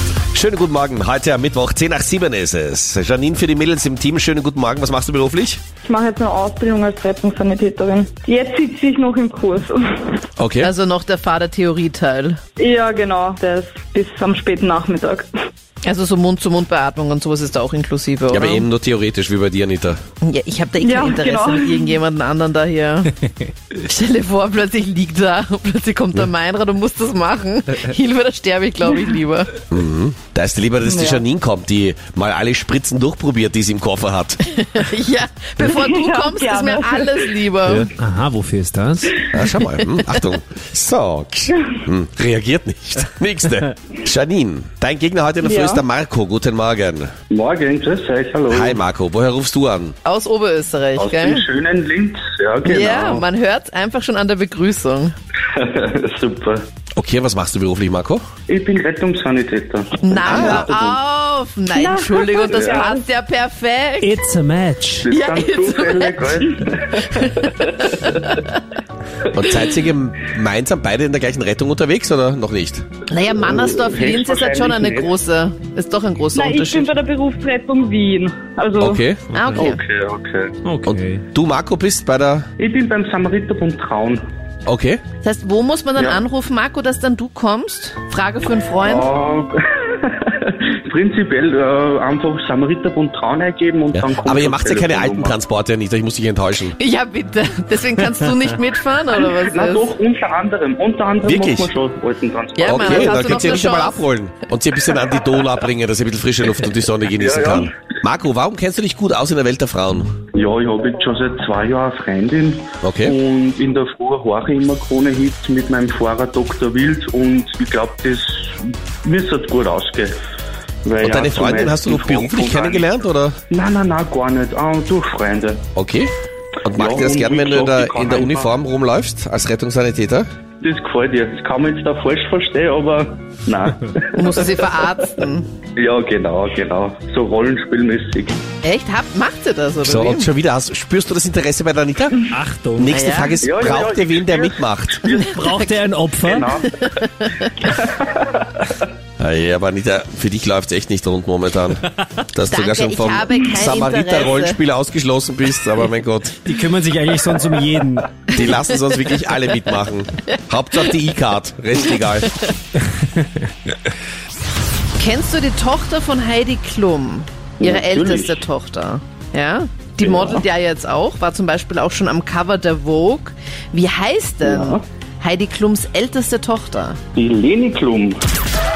Schönen guten Morgen. Heute am Mittwoch, 10 nach 7 ist es. Janine für die Mädels im Team. Schönen guten Morgen. Was machst du beruflich? Ich mache jetzt eine Ausbildung als Rettungssanitäterin. Jetzt sitze ich noch im Kurs. Okay. Also noch der Vatertheorieteil. ja, genau, das bis am späten Nachmittag. Also so Mund-zu-Mund-Beatmung und sowas ist da auch inklusive, oder? ja, aber eben nur theoretisch, wie bei dir, Anita. Ja, ich habe da eh kein Ja, Interesse genau. mit irgendjemandem anderen daher. Stell dir vor, plötzlich liegt da und plötzlich kommt der Meinrad und muss das machen. Hilfe, da sterbe ich, glaube ich, lieber. Da ist lieber, dass die Ja. Janine kommt, die mal alle Spritzen durchprobiert, die sie im Koffer hat. ja, bevor du Ja, kommst, ist gerne. mir alles lieber. Ja. Aha, wofür ist das? Ah, schau mal. Hm, Achtung. So. Hm, reagiert nicht. Nächste. Janine, dein Gegner heute in der Früh Ja. ist der Marco. Guten Morgen. Morgen, grüß euch, hallo. Hi Marco, woher rufst du an? Aus Oberösterreich, Aus dem gell? schönen Linz, ja genau. Ja, man hört einfach schon an der Begrüßung. Super. Okay, was machst du beruflich, Marco? Ich bin Rettungssanitäter. Ah, Na, hör auf! Nein, Entschuldigung, das Ja. passt ja perfekt. It's a match. Das Ja, sind jetzt Zufälle, gell? Und seid ihr gemeinsam beide in der gleichen Rettung unterwegs oder noch nicht? Naja, Mannersdorf-Linz ist halt schon eine große, ist doch ein großer Nein, ich bin Unterschied. bei der Berufsrettung Wien. Also Okay. Ah, okay. Okay, okay. Und Okay. du, Marco, bist bei der... Ich bin beim Samariterbund Traun. Okay. Das heißt, wo muss man dann Ja. anrufen, Marco, dass dann du kommst? Frage für einen Freund. Oh, prinzipiell äh, einfach Samariterbund Traun eingeben und Ja. dann kommt Aber ihr eine macht ja keine Telefonnummer. Altentransporte, Anita, ich muss dich enttäuschen. Ja, bitte. Deswegen kannst du nicht mitfahren, oder was Na ist? doch, unter anderem. Unter anderem Wirklich? macht man schon Altentransport. Ja, Mann, okay, jetzt hast dann du könnt noch ihr eine nicht einmal Chance. abholen und sie ein bisschen an die Donau bringen, dass ihr ein bisschen frische Luft und die Sonne genießen Ja, ja. kann. Marco, warum kennst du dich gut aus in der Welt der Frauen? Ja, ich habe jetzt schon seit zwei Jahren eine Freundin. Okay. Und in der Früh höre ich immer Krone-Hits mit meinem Fahrer Dr. Wild und ich glaube, das müsste gut ausgehen. Weil Und ja, deine so Freundin meistens hast du noch Frauen beruflich kommen. kennengelernt, oder? Nein, nein, nein, gar nicht. Ah, durch Freunde. Okay. Und mag Ja, dir das und gern, wie wenn du in gesagt, der, ich kann in der einfach- Uniform rumläufst, als Rettungssanitäter? Das gefällt dir. Das kann man jetzt da falsch verstehen, aber nein. Musst du sie verarzten. ja, genau, genau. So rollenspielmäßig. Echt? Hab, macht sie das, oder So, und wie? schon wieder hast, spürst du das Interesse bei der Anita? Achtung. Nächste Ja. Frage ist, Ja, ja, ja, braucht ihr wen, der ja. mitmacht? Braucht er ein Opfer? Genau. Ah Ja, aber Anita, für dich läuft's echt nicht rund momentan. Dass du Danke, sogar schon ich vom habe kein Samariter-Rollenspiel ausgeschlossen bist, aber mein Gott, Die kümmern sich eigentlich sonst um jeden. die lassen sonst wirklich alle mitmachen. Hauptsache die E-Card, Rest egal. Kennst du die Tochter von Heidi Klum? Ihre Natürlich. älteste Tochter. Ja? Die modelt ja jetzt auch, war zum Beispiel auch schon am Cover der Vogue. Wie heißt denn Ja. Heidi Klums älteste Tochter? Die Leniklum.